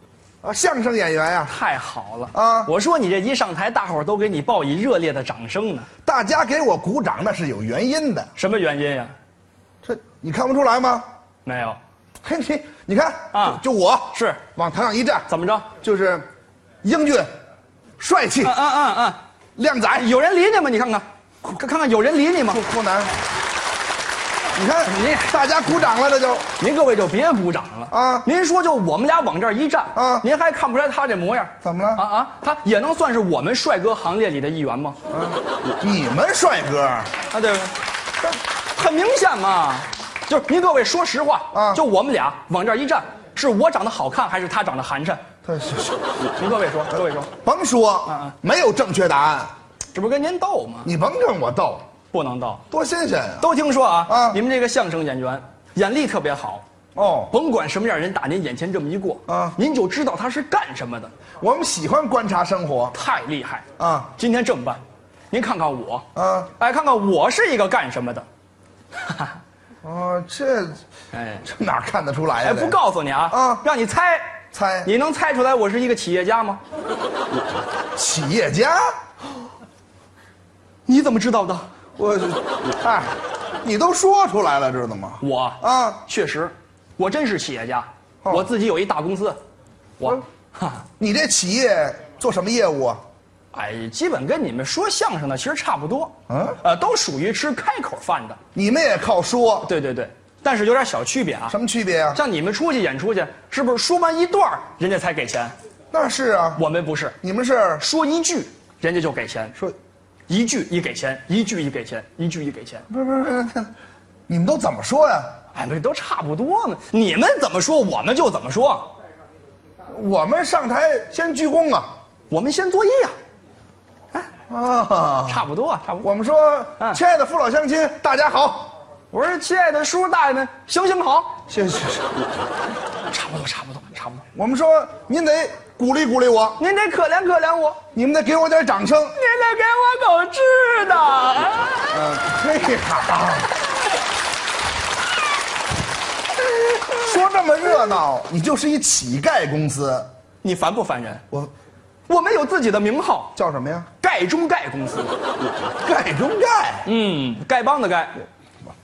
啊，相声演员呀、太好了啊我说你这一上台，大伙儿都给你报以热烈的掌声呢，大家给我鼓掌那是有原因的，什么原因呀？这你看不出来吗？没有，嘿，你你看啊就就我是往台上一站，怎么着？就是英俊、帅气、嗯嗯嗯靓仔、嗯，有人理你吗？你看看，看看看有人理你吗酷？酷男。你看你大家鼓掌了，这就您各位就别鼓掌了啊您说就我们俩往这儿一站啊您还看不出来他这模样？怎么了啊啊，他也能算是我们帅哥行列里的一员吗？嗯你们帅哥，啊，对不对？很明显嘛，就是您各位说实话啊就我们俩往这儿一站，是我长得好看还是他长得寒碜？他是是您各位说，各位说，甭说啊，没有正确答案，这不是跟您斗吗？你甭跟我斗，不能斗，多新鲜啊！都听说啊，啊你们这个相声演员眼力特别好，哦，甭管什么样人打您眼前这么一过啊您就知道他是干什么的，我们喜欢观察生活太厉害了啊今天这么办，您看看我，啊哎，看看我是一个干什么的，啊，这哎，这哪看得出来呀？哎，不告诉你啊，啊让你猜，猜你能猜出来我是一个企业家吗？这企业家，你怎么知道的？我哎，你都说出来了，知道吗？我啊，确实，我真是企业家，哦我自己有一大公司，我嗯，哈哈，你这企业做什么业务啊？哎，基本跟你们说相声的其实差不多，嗯呃，都属于吃开口饭的，你们也靠说，对对对，但是有点小区别啊什。么区别啊？像你们出去演出去，是不是说完一段儿人家才给钱？那是啊，我们不是，你们是说一句人家就给钱，说，一句一给钱，一句一给钱，一句一给钱。不是不是不是，你们都怎么说呀？哎，不是都差不多吗？你们怎么说，我们就怎么说。我们上台先鞠躬啊我们先作揖啊，啊！差不多啊，差不多。我们说嗯，亲爱的父老乡亲，大家好，我说亲爱的叔叔大爷们，行行好，谢谢。谢差不多，差不多，差不多。我们说您得鼓励鼓励我，您得可怜可怜我，你们得给我点掌声。您得给我口吃的。呃嗯，嘿呀，说这么热闹，你就是一乞丐公司，你烦不烦人？我我们有自己的名号，叫什么呀？盖中盖公司。盖中盖，嗯，丐帮的丐，